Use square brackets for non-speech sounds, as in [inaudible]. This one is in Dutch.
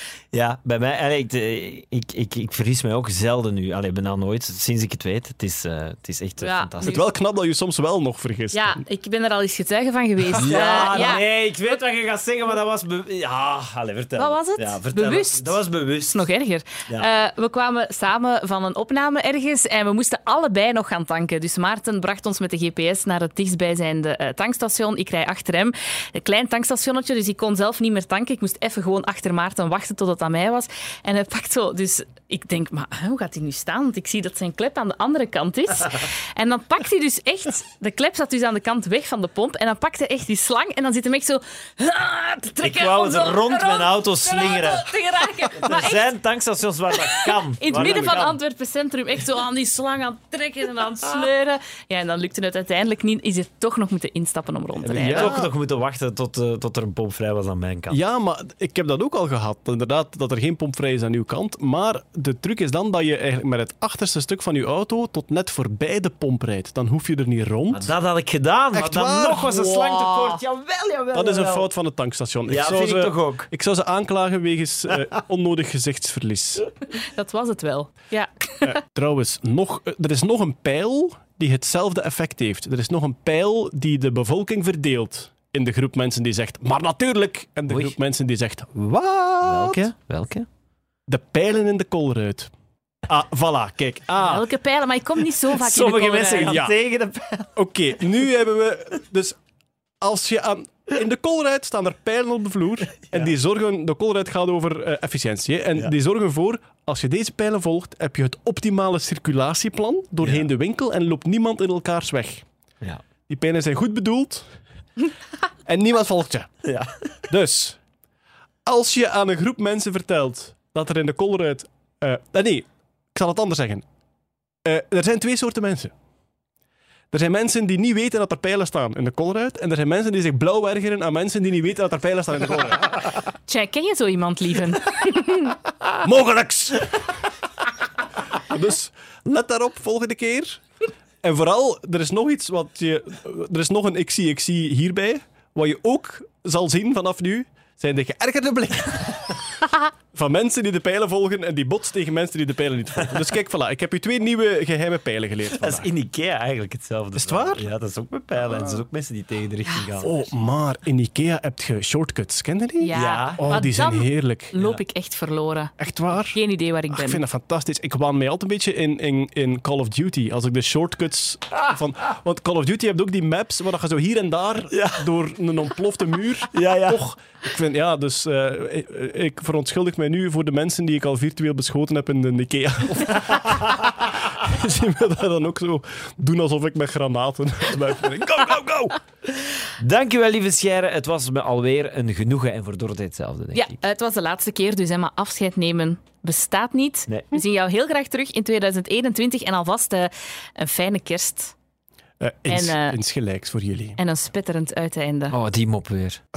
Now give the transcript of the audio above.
Ja, bij mij, allee, ik, eh, ik, ik, ik vergis mij ook zelden nu. Allee, bijna nooit, sinds ik het weet. Het is, eh, het is echt eh, Ja, fantastisch. Het wel knap dat je soms wel nog vergist. Ja, ik ben er al eens getuige van geweest. Eh, ja. nee, ik weet wat je gaat zeggen, maar dat was... be- Ja, allee, vertel. Wat was het? vertel. Bewust? Dat was bewust. nog erger. Ja. Eh, we kwamen samen van een opname ergens en we moesten allebei nog gaan tanken. Dus Maarten bracht ons met de GPS naar het dichtstbijzijnde eh, tankstation. Ik rij achter hem. Een klein tankstationnetje, dus ik kon zelf niet meer tanken. Ik moest even gewoon achter Maarten wachten tot het aan mij was. En hij pakt zo... Dus ik denk, maar hè, hoe gaat hij nu staan? Want ik zie dat zijn klep aan de andere kant [laughs] is. en dan pakt hij dus echt... De klep zat dus aan de kant weg van de pomp. En dan pakt hij echt die slang en dan zit hem echt zo... ah, te trekken Ik wou om het zo rond mijn auto mijn auto slingeren. te [laughs] geraken. Maar Er zijn tankstations waar dat kan. [laughs] in het Waar midden dat van kan. Antwerpen Centrum echt zo aan die slang aan het trekken en aan het sleuren. Ja, en dan lukte het uiteindelijk niet. Is er toch nog moeten instappen om rond te rijden. Ik Ja. heb ook nog moeten wachten tot, eh, tot er een pomp vrij was aan mijn kant. Ja, maar ik heb dat ook al gehad. Inderdaad, dat er geen pompvrij is aan uw kant. Maar de truc is dan dat je eigenlijk met het achterste stuk van uw auto tot net voorbij de pomp rijdt. Dan hoef je er niet Maar rond. Dat had ik gedaan, maar Echt dan waar? nog was een Wow. slang tekort. Jawel, jawel. Dat is een jawel. fout van het tankstation. Ja, vind ik toch ook. ik zou ze aanklagen wegens eh, onnodig [laughs] gezichtsverlies. Dat was het wel. Ja. Trouwens, nog, eh, er is nog een pijl die hetzelfde effect heeft. Er is nog een pijl die de bevolking verdeelt. In de groep mensen die zegt, maar natuurlijk. En de Oei. groep mensen die zegt, wat? Welke? Welke? De pijlen in de koolruit. Ah, voilà, kijk. Ah, Welke pijlen? Maar ik kom niet zo [laughs] vaak in Sommige de mensen gaan kolenruit. Ja. tegen de pijl. oké. Nu hebben we... Dus als je aan... In de koolruit staan er pijlen op de vloer. En die zorgen... De koolruit gaat over eh, efficiëntie. hè. En die zorgen ervoor, als je deze pijlen volgt, heb je het optimale circulatieplan doorheen Ja. de winkel en loopt niemand in elkaars weg. Ja. Die pijlen zijn goed bedoeld. en niemand volgt je. Ja. Dus, als je aan een groep mensen vertelt dat er in de koolruit... eh, eh, nee, ik zal het anders zeggen. Eh, er zijn twee soorten mensen. Er zijn mensen die niet weten dat er pijlen staan in de koolruit. En er zijn mensen die zich blauw ergeren aan mensen die niet weten dat er pijlen staan in de koolruit. Tja, ken je zo [laughs] iemand, lieven? Mogelijks! dus let daarop volgende keer. En vooral, er is nog iets wat je... Er is nog een ik zie, ik zie hierbij. Wat je ook zal zien vanaf nu, zijn de geërgerde blikken. van mensen die de pijlen volgen en die botst tegen mensen die de pijlen niet volgen. Dus kijk, voilà, ik heb u twee nieuwe geheime pijlen geleerd. Dat is in Ikea eigenlijk hetzelfde. Is het waar? Ah. Ja, dat is ook met pijlen. En er zijn ook mensen die tegen de richting gaan. Oh, maar in Ikea heb je shortcuts. Ken je die? Ja, Ja. Oh, maar die zijn dan heerlijk. loop ik echt verloren. Echt waar? Geen idee waar ik Ach, ben. ik vind dat fantastisch. Ik waan mij altijd een beetje in, in, in Call of Duty. Als ik de shortcuts Ah. van... Want Call of Duty hebt ook die maps waar je zo hier en daar door een ontplofte [laughs] muur... Ja, ja. Toch, ik vind... Ja, dus eh, ik, ik verontschuldig mij nu voor de mensen die ik al virtueel beschoten heb in de Ikea. [laughs] Ze wil dat dan ook zo doen alsof ik met granaten... [laughs] Go, go, go! Dankjewel, lieve Sjerre. Het was me alweer een genoegen en voor Dorothy hetzelfde, denk Ja, ik. het was de laatste keer, dus hè, maar afscheid nemen bestaat niet. Nee. We zien jou heel graag terug in 2021 en alvast eh, een fijne kerst Eh, ins- En, eh, insgelijks voor jullie. en een spetterend uiteinde. Oh, die mop weer.